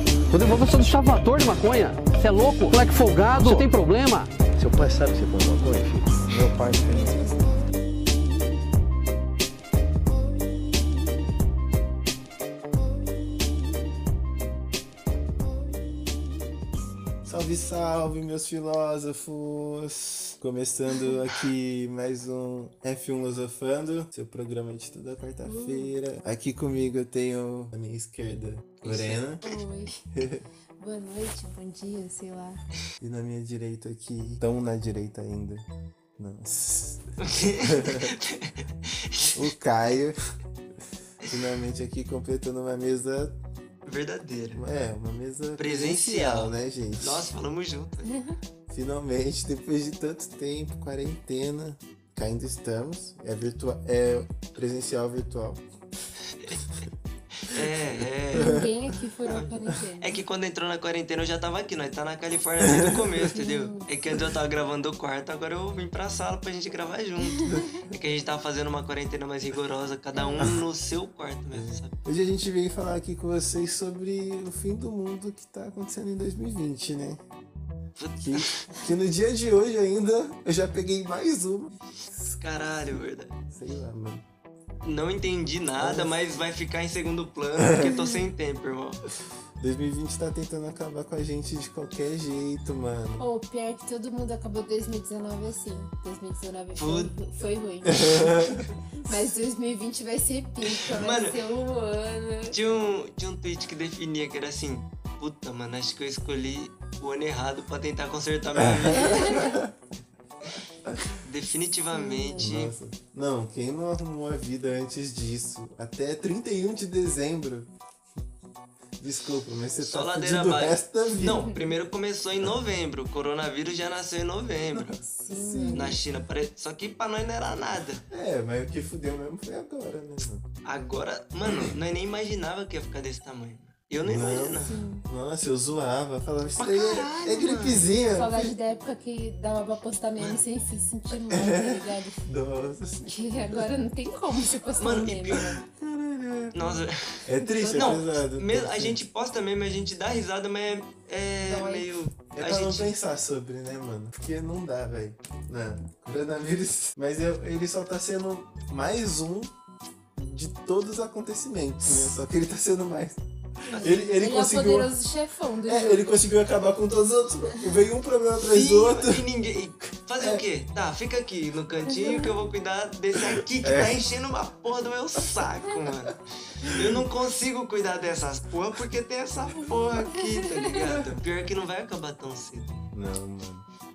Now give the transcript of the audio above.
Rodrigo, você é um chavador de maconha? Você é louco? Moleque folgado? Você tem problema? Seu pai sabe que você põe maconha, filho? Meu pai fez. Salve, salve, meus filósofos! Começando aqui mais um F1 Losofando, seu programa de toda Uh. quarta-feira. Aqui comigo eu tenho a minha esquerda, Lorena, Oi. Boa noite, bom dia, sei lá. e na minha direita aqui, tão na direita ainda. Nossa. o Caio. Finalmente aqui completando uma mesa. Verdadeiro. É, uma mesa. Presencial. né, gente? Nossa, falamos junto. Finalmente, depois de tanto tempo, quarentena, que ainda estamos. É virtual, é presencial virtual. É, é. Ninguém aqui furou a quarentena. É que quando entrou na quarentena eu já tava aqui, nós tá na Califórnia desde o começo, entendeu? É que antes eu tava gravando do quarto, agora eu vim pra sala pra gente gravar junto. É que a gente tava fazendo uma quarentena mais rigorosa, cada um no seu quarto mesmo, sabe? Hoje a gente veio falar aqui com vocês sobre o fim do mundo que tá acontecendo em 2020, né? Que, que no dia de hoje ainda eu já peguei mais uma. Caralho, verdade. Sei lá, mano. Não entendi nada, mas vai ficar em segundo plano, porque eu tô sem tempo, irmão. 2020 tá tentando acabar com a gente de qualquer jeito, mano. Ou pior que todo mundo acabou 2019 assim. 2019 foi, Puta. foi ruim. Mas 2020 vai ser pica, vai Mano. ser um ano. Tinha um, tinha um tweet que definia que era assim: Puta, mano, acho que eu escolhi o ano errado pra tentar consertar minha vida. Definitivamente. Nossa. Não, quem não arrumou a vida antes disso? Até 31 de dezembro. Desculpa, mas você Só tá ladeira fudido o resto da abaixo. vida. Não, primeiro começou em novembro. O coronavírus já nasceu em novembro. Sim. Na China. pare- Só que pra nós não era nada. É, mas o que fudeu mesmo foi agora, né, mano? Agora, mano, nós nem imaginava que ia ficar desse tamanho. Eu não Não. imaginava. Nossa, eu zoava, falava, isso daí é, é gripezinha. Saudade da época que dava pra postar meme sem se sentir mal, tá ligado? Nossa, Que agora não tem como você postar Mano, e meme. pior- né? Nossa. é triste, é pesado. Não, me- a gente posta mesmo, a gente dá risada, mas é, é Dói. meio. É a pra não gente- pensar sobre, né, mano? Porque não dá, velho. Não, coronavírus. Mas eu- ele só tá sendo mais um de todos os acontecimentos, né? Só que ele tá sendo mais. Assim, Ele, ele, é o conseguiu. poderoso chefão do É, jogo. ele conseguiu acabar com todos os outros. mano. Veio um problema atrás Sim, do outro. E ninguém. e Fazer o quê? Tá, fica aqui no cantinho que eu vou cuidar desse aqui que É. tá enchendo uma porra do meu saco, mano. Eu não consigo cuidar dessas porra porque tem essa porra aqui, tá ligado? Pior que não vai acabar tão cedo. Não, mano.